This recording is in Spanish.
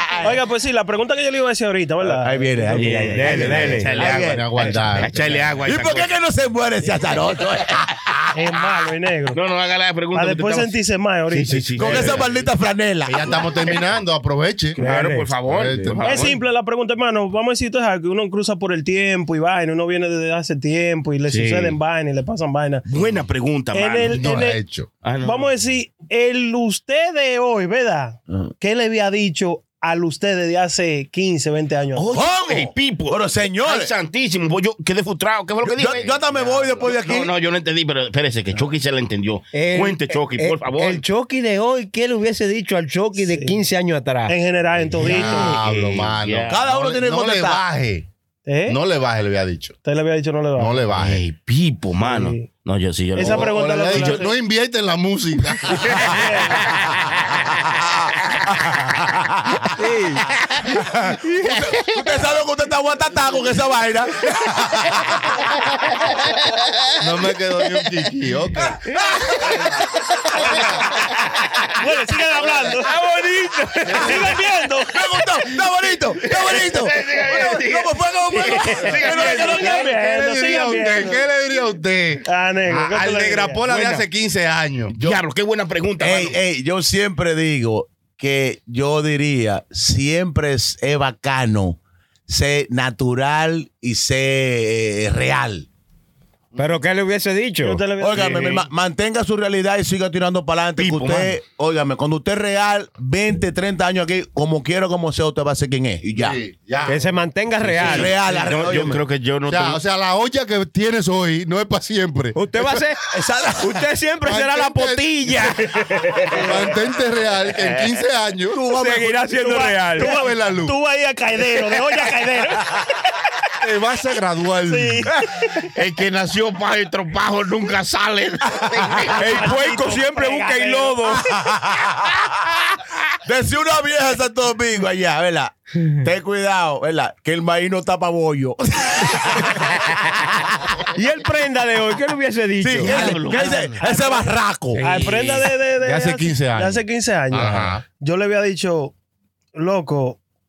Oiga, pues sí, la pregunta que yo le iba a decir ahorita, ¿verdad? Ahí viene, ahí viene. Bien, dele, dele. Echale agua, Para aguantar. Echale agua. ¿Y por qué que no se muere ese azaroso? Es malo y negro. No, no, haga la pregunta. Para que después te estaba- sentirse mal ahorita. Sí, sí, sí. Con esa maldita franela. Que Ya estamos terminando, aproveche. Claro, por favor. Este, por Es favor. simple la pregunta, hermano. Vamos a decir tú sabes, que uno cruza por el tiempo y vaina, uno viene desde hace tiempo y le Sí. suceden vainas y le pasan vainas. Buena pregunta, En mano. el- No lo en ha el- hecho. Ah, no. Vamos a decir, el usted de hoy, ¿verdad? ¿Qué le había dicho al usted de hace 15, 20 años? Oye, ¿Cómo? hey, Pipo. Pero, Ay, señores, santísimo. pues Yo quedé frustrado. ¿Qué fue lo que yo, dije? yo hasta me voy después de aquí. No, no, yo no entendí, pero espérese, que Chucky se la entendió. Cuente, Chucky, por favor. El Chucky de hoy, ¿qué le hubiese dicho al Chucky de 15 años atrás? En general, en todito. Diablo, Eh, mano. ya. Cada uno No le- tiene que No le contestar. baje. ¿Eh? No le baje, le había dicho. Usted le había dicho no le va. No le baje. Ay, Pipo, mano. Sí. No, yo sí, yo Esa no. pregunta- O le había la- dicho, la- no invierte en la música. usted, usted sabe que usted está guatatá con esa vaina. no me quedó ni un chiqui. ok. Bueno, sigan hablando. Está bonito. Sigan viendo. Me gustó, está bonito, está bonito. Bueno, ¿Cómo fue? ¿Cómo fue? Pero bien, yo no quiero- sigan ¿Qué viendo, le diría sigan a usted? viendo. ¿Qué le diría a usted? Ah, negro, ¿qué A- tú Al le dirías? Negrapola de Buena. hace 15 años. Yo- Diablo, qué buena pregunta, Ey, mano. ey, yo siempre digo que yo diría, siempre es, es bacano ser natural y ser eh, real. Pero ¿qué le hubiese dicho? Yo te le voy a decir. Óigame, mi hermano, mantenga su realidad y siga tirando para adelante. que Pipo, usted, óigame, cuando usted es real, 20, 30 años aquí, como quiera, como sea, usted va a ser quien es. Y ya. Sí, ya. Que se mantenga real. Real, No, real. yo óigame. creo que yo no O sea, tengo- o sea, la olla que tienes hoy no es para siempre. Usted va a ser. Usted siempre será la potilla. Mantente real que en Eh. 15 años. Seguirá siendo tú vas- real. Tú vas a ver la luz. Tú vas a ir a caidero, de olla a caidero. Eh, Te vas a graduar. El que nació para el tropajo nunca sale. El puerco siempre busca el lodo. Decía una vieja de Santo Domingo allá, ¿verdad? Ten cuidado, ¿verdad? Que el maíz no tapa bollo. Sí, y el prenda de hoy, ¿qué le hubiese dicho? ¿qué dice? ¿Qué dice? Ese barraco. Al prenda de, de- de- De hace 15 años. de hace 15 años. Ajá. Yo le había dicho, loco,